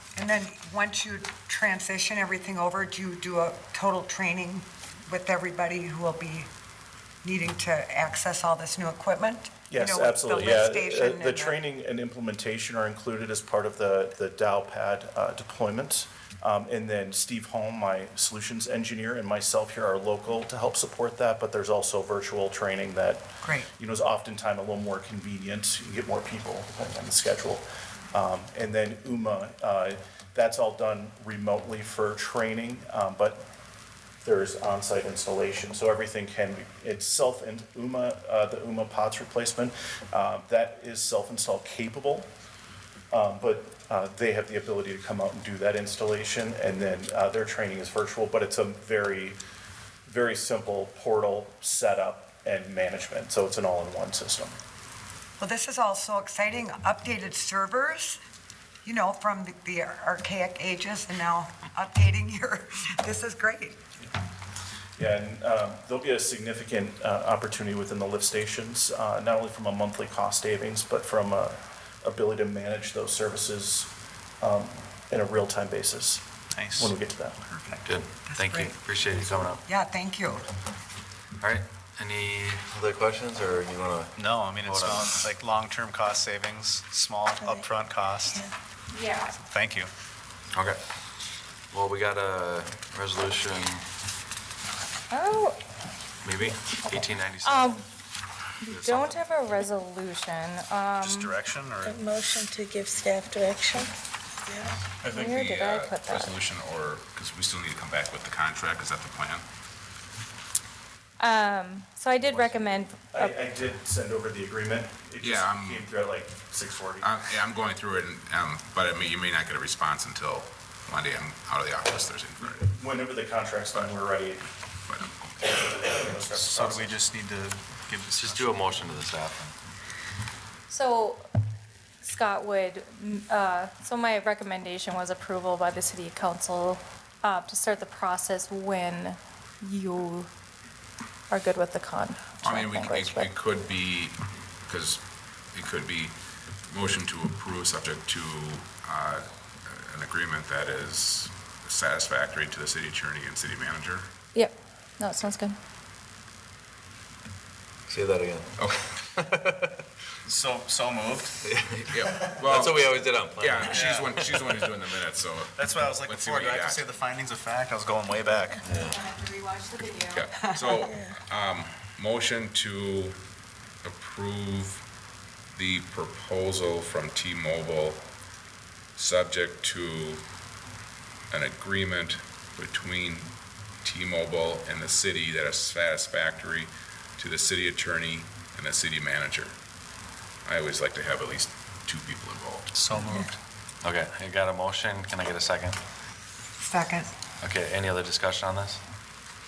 And then, once you transition everything over, do you do a total training with everybody who will be needing to access all this new equipment? You Yes, know, with the absolutely, lift yeah. station Uh, and The training and implementation are included as part of the, the Dow pad uh, deployment. Um, And then Steve Holm, my solutions engineer, and myself here are local to help support that, but there's also virtual training that, Great. you know, is oftentimes a little more convenient, you get more people depending on the schedule. Um, And then UMA, uh, that's all done remotely for training, um, but there's on-site installation, so everything can be, it's self, and UMA, uh, the UMA POTS replacement, uh, that is self-install capable, um, but uh, they have the ability to come out and do that installation, and then uh, their training is virtual, but it's a very, very simple portal setup and management, so it's an all-in-one system. Well, this is all so exciting, updated servers, you know, from the- the archaic ages, and now updating your, this is great. Yeah, and um, there'll be a significant uh, opportunity within the lift stations, uh, not only from a monthly cost savings, but from uh, ability to manage those services um, in a real-time basis Nice. when we get to that. Good. Thank you. great. Appreciate you coming up. Yeah, thank you. All right. Any other questions or you want to? No, I mean, it's Hold on. not- like long-term cost savings, small upfront cost. Yeah. Thank you. Okay. Well, we got a resolution, Oh, maybe 1897. um, We have don't something. have a resolution. Um, Just direction or? A motion to give staff direction? I think Where the, did I uh, put that? Resolution or, because we still need to come back with the contract, is that the plan? um, so I did recommend, I, I did send over the agreement. It just Yeah, I'm- came through at like 6:40. I'm, Uh, yeah, I'm going through it, and, um, but I mean, you may not get a response until Monday, I'm out of the office Thursday and Friday. Whenever the contract's done, we're ready. But, um, So do we just need to give this? Just do a motion to the staff. so Scott would, mm, uh, so my recommendation was approval by the city council, uh, to start the process when you are good with the con. I mean, we, language, it but- it could be, because it could be motion to approve subject to, uh, an agreement that is satisfactory to the city attorney and city manager. Yep, no, it sounds good. Say that again. So, so moved. Yeah, That's what well, we always did on planning. yeah, she's one, she's the one who's doing the minutes, so. That's what I was like Let's see before. what Do I you have to got. say the findings of fact? I was going way back. Yeah, so, um, motion to approve the proposal from T-Mobile, subject to an agreement between T-Mobile and the city that is satisfactory to the city attorney and the city manager. I always like to have at least two people involved. So moved. Okay, I got a motion. Can I get a second? Second. Okay, any other discussion on this?